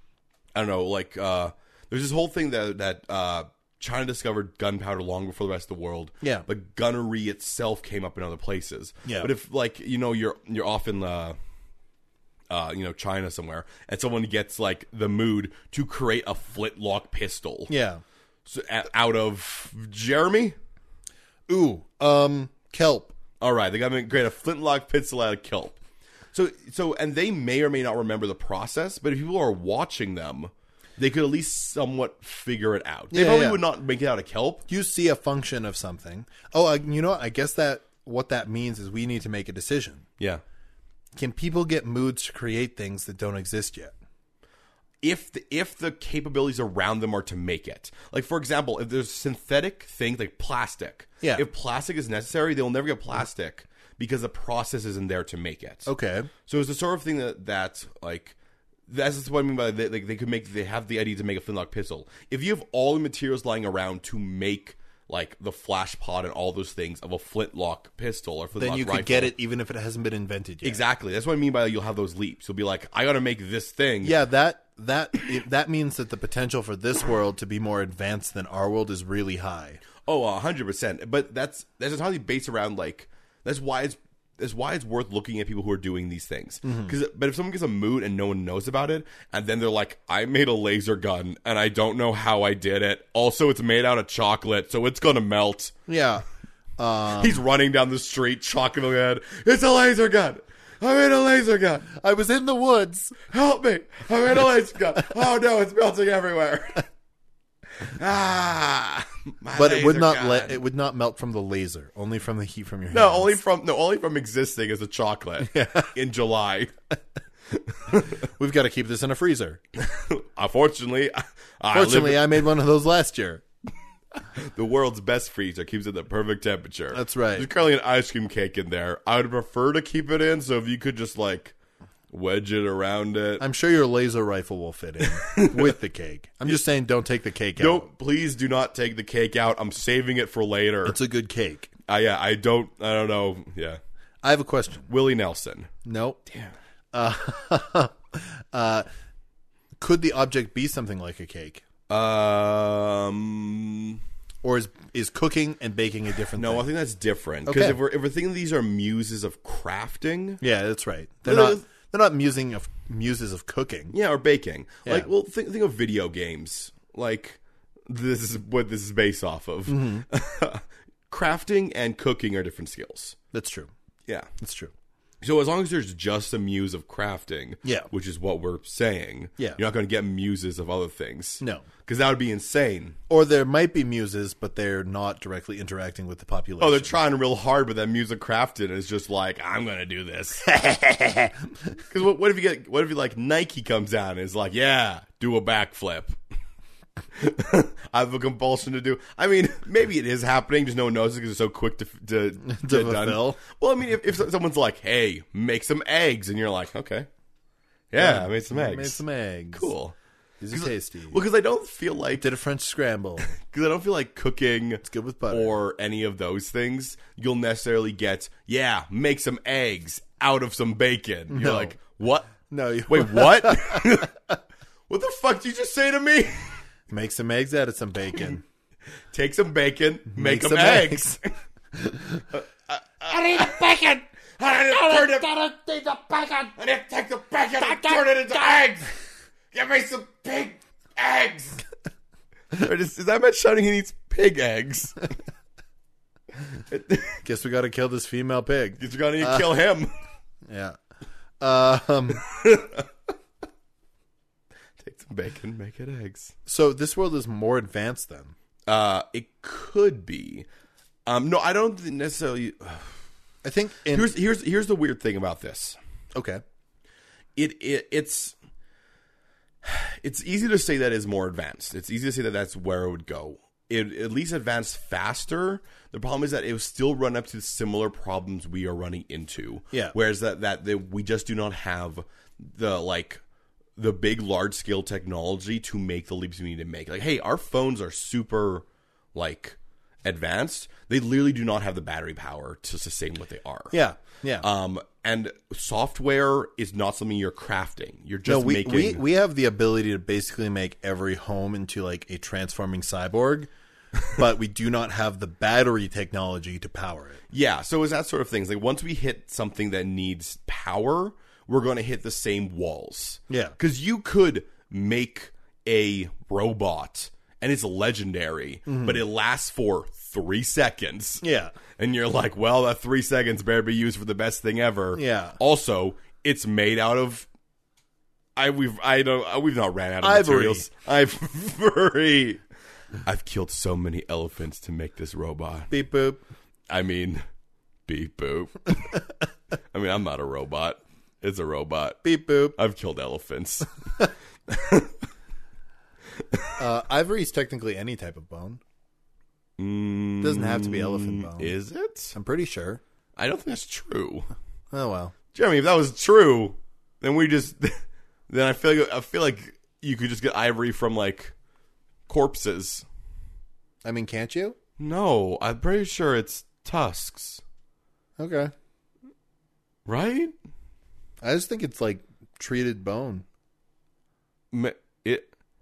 I don't know, like uh, there's this whole thing that that uh, China discovered gunpowder long before the rest of the world. Yeah. but gunnery itself came up in other places. Yeah. but if like you know you're you're off in uh, uh, you know China somewhere, and someone gets like the mood to create a flintlock pistol Yeah. so, a- out of Jeremy. Ooh. Um. Kelp. All right, they got to create a flintlock pistol out of kelp. So, so, and they may or may not remember the process, but if people are watching them, they could at least somewhat figure it out. They Yeah, probably yeah. would not make it out of kelp. you see a function of something. Oh, uh, you know, what? I guess that what that means is we need to make a decision. Yeah, Can people get moods to create things that don't exist yet? if the, if the capabilities around them are to make it. Like for example, if there's synthetic things like plastic. Yeah. If plastic is necessary, they'll never get plastic because the process isn't there to make it. Okay. So it's the sort of thing that that like that's just what I mean by they, like they could make they have the idea to make a flintlock pistol. If you have all the materials lying around to make like the flash pod and all those things of a flintlock pistol or flintlock Then you rifle, could get it even if it hasn't been invented yet. exactly. That's what I mean by you'll have those leaps. You'll be like, I got to make this thing. Yeah, that that it, that means that the potential for this world to be more advanced than our world is really high. Oh, a hundred percent. But that's that's entirely based around like that's why it's that's why it's worth looking at people who are doing these things. Mm-hmm. Because but if someone gets a mood and no one knows about it, and then they're like, I made a laser gun and I don't know how I did it. Also, it's made out of chocolate, so it's gonna melt. Yeah. Uh, Uh-huh. He's running down the street, chocolate head. It's a laser gun. I made a laser gun. I was in the woods. Help me! I made a laser gun. Oh no, it's melting everywhere. ah, my But it would laser not gun. let it would not melt from the laser, only from the heat from your No, hands. only from no, only from existing as a chocolate in July. We've got to keep this in a freezer. unfortunately, I, I live Fortunately, I made one of those last year. The world's best freezer keeps it the perfect temperature. That's right. There's currently an ice cream cake in there. I would prefer to keep it in, so if you could just like wedge it around it. I'm sure your laser rifle will fit in with the cake. I'm just saying, don't take the cake out. don't please do not take the cake out. I'm saving it for later. It's a good cake. I- yeah, I don't I don't know. Yeah. I have a question. Willie Nelson. No. Damn. Uh, uh, could the object be something like a cake, Um or is is cooking and baking a different? no, thing? I think that's different. Because Okay. if we're if we're thinking these are muses of crafting. Yeah, that's right. They're No, no, not. They're not musing of muses of cooking. Yeah, or baking. Yeah. Like well think think of video games. Like this is what this is based off of. crafting and cooking are different skills. That's true. Yeah. That's true. So as long as there's just a muse of crafting, Yeah. which is what we're saying, Yeah. you're not going to get muses of other things, No. because that would be insane. Or there might be muses, but they're not directly interacting with the population. Oh, they're trying real hard, but that muse of crafting is just like, I'm going to do this. Because what, what if you get? What if you like Nike comes out and is like, yeah, do a backflip. I have a compulsion to do. I mean, maybe it is happening, just no one knows because it's so quick to to, to get done. fulfill. Well, I mean, if, if someone's like, "Hey, make some eggs," and you're like, "Okay, yeah, I made some eggs. Made some eggs. cool." These are tasty. Well, because I don't feel like Did a French scramble. because I don't feel like cooking good with butter. or any of those things. You'll necessarily get yeah, make some eggs out of some bacon. You're No. like, what? No, you Wait, what? what the fuck did you just say to me? make some eggs out of some bacon. Take some bacon, make, Make some, some eggs. I need the bacon. I need to I turn need it- the- need the bacon. I need to take the bacon and turn it into eggs. Give me some pig eggs. Or does- is that meant shouting he needs pig eggs? Guess we got to kill this female pig. You're gonna need to kill him. Yeah. Um, Take some bacon, make it eggs. so this world is more advanced then. Uh, it could be. Um, no, I don't thi- necessarily. I think. In, Here's here's here's the weird thing about this. okay. It, it it's it's easy to say that is more advanced. It's easy to say that that's where it would go. It at least advanced faster. The problem is that it will still run up to similar problems we are running into. Yeah. Whereas that that, that we just do not have the like the big large scale technology to make the leaps we need to make. Like, hey, our phones are super like advanced. They literally do not have the battery power to sustain what they are. Yeah. Yeah. Um, and software is not something you're crafting. You're no, just we, making. we we have the ability to basically make every home into like a transforming cyborg, but we do not have the battery technology to power it. yeah, so it's that sort of things. Like once we hit something that needs power, we're going to hit the same walls. Yeah. because you could make a robot and it's legendary, but it lasts for three seconds. Mm-hmm. Yeah. and you're like, well, that three seconds better be used for the best thing ever. Yeah. Also, it's made out of. I we've I don't we've not ran out of Ivory. materials. Ivory. I've killed so many elephants to make this robot. Beep boop. I mean, beep boop. I mean, I'm not a robot. It's a robot. Beep boop. I've killed elephants. Uh, ivory is technically any type of bone. Doesn't have to be elephant bone. Mm, Is it? I'm pretty sure. I don't think that's true. Oh well. Jeremy, if that was true, then we just then I feel like, I feel like you could just get ivory from like corpses. I mean, can't you? No, I'm pretty sure it's tusks, Okay. right? I just think it's like treated bone. Ma- It.